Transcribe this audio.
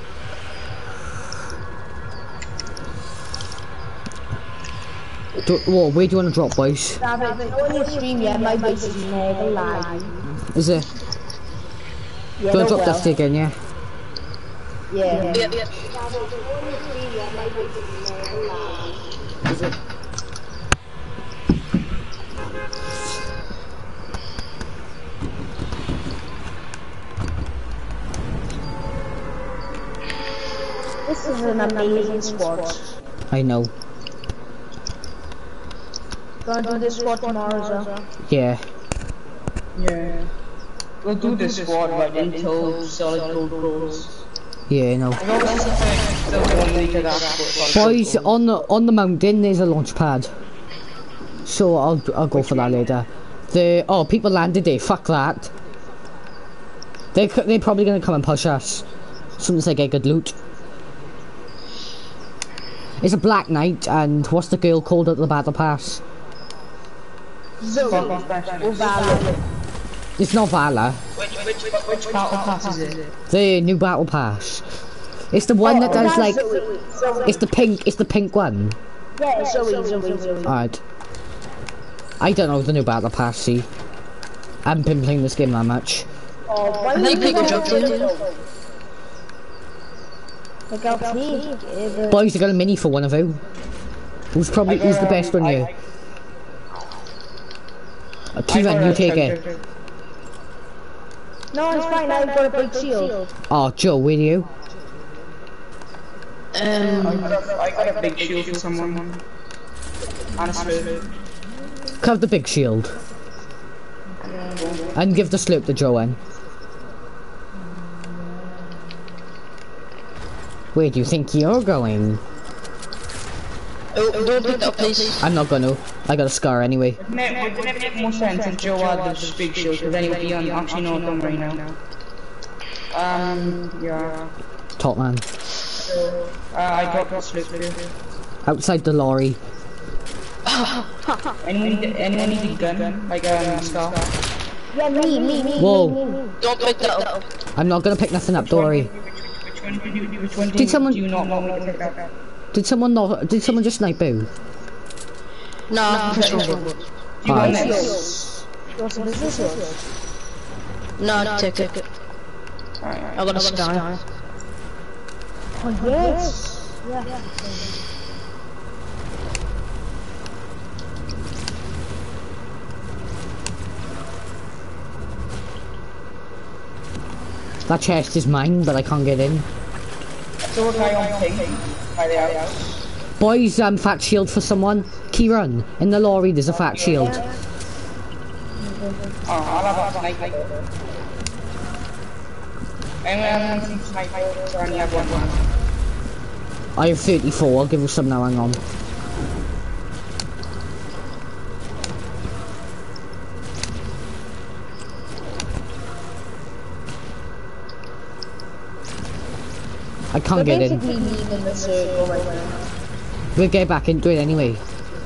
Do, whoa, where do you want to drop, boys? David, on your stream, yeah, my voice is never live. Is it? Yeah, Do to drop well. that again, yeah? Yeah. Yeah, yeah. This is an amazing squad. I know. Gonna do this squad tomorrow as. Yeah. Yeah. We'll do the squad right until solid gold grows. Yeah, no. I've always still one week of that. Boys, on the on the mountain there's a launch pad. So I'll I'll go for that later. The oh people landed there. Fuck that. They they're probably gonna come and push us. As soon as they get good loot. It's a black knight, and what's the girl called at the battle pass? Zoey. Or Valor. It's not Valor. Which, which, which battle pass is it? The new battle pass. It's the one that oh, does like. Zoey. Zoey. It's the pink. It's the pink one. Yeah, Zoey, Zoey, Zoey. Alright. I don't know the new battle pass. See, I haven't been playing this game that much. Oh, why I think would people you dropped go in. Look out, see. Boys, I got a mini for one of you. Who's probably who's the best on you? Uh, Kieran, you take it. No, it's fine. I've got a big shield. Oh, Joe, will you? Um, I got a big shield for someone. And a spear. Have the big shield. And give the slope to Joanne. Where do you think you're going? Oh, don't pick that up, please. I'm not gonna. I got a scar anyway. Wouldn't it, wouldn't it make more sense if Joe had the big shield? Because then he would be on actually no done right now. Um, yeah. Top man. Uh, I got the slip. Outside the lorry. Anyone need, anyone need a gun? Like um, a scar? Yeah, me, me, me. Whoa. Me, me. Don't pick that up. I'm not gonna pick nothing up, don't worry. Which one did you, which one Did did someone- do you not want me to pick up? Did someone not? Did someone just snipe you? Nah, press one. Do you want Alright. this? You want some business shield? Nah, take it. I got a scar. Oh, yes. Yeah. That chest is mine, but I can't get in. Boys, um, fat shield for someone. Kieran, in the lorry there's a fat shield. I'll have some? I have. I have 34, I'll give you some now, hang on. I can't We're get in. basically leaving the circle right now. We'll get back into it anyway.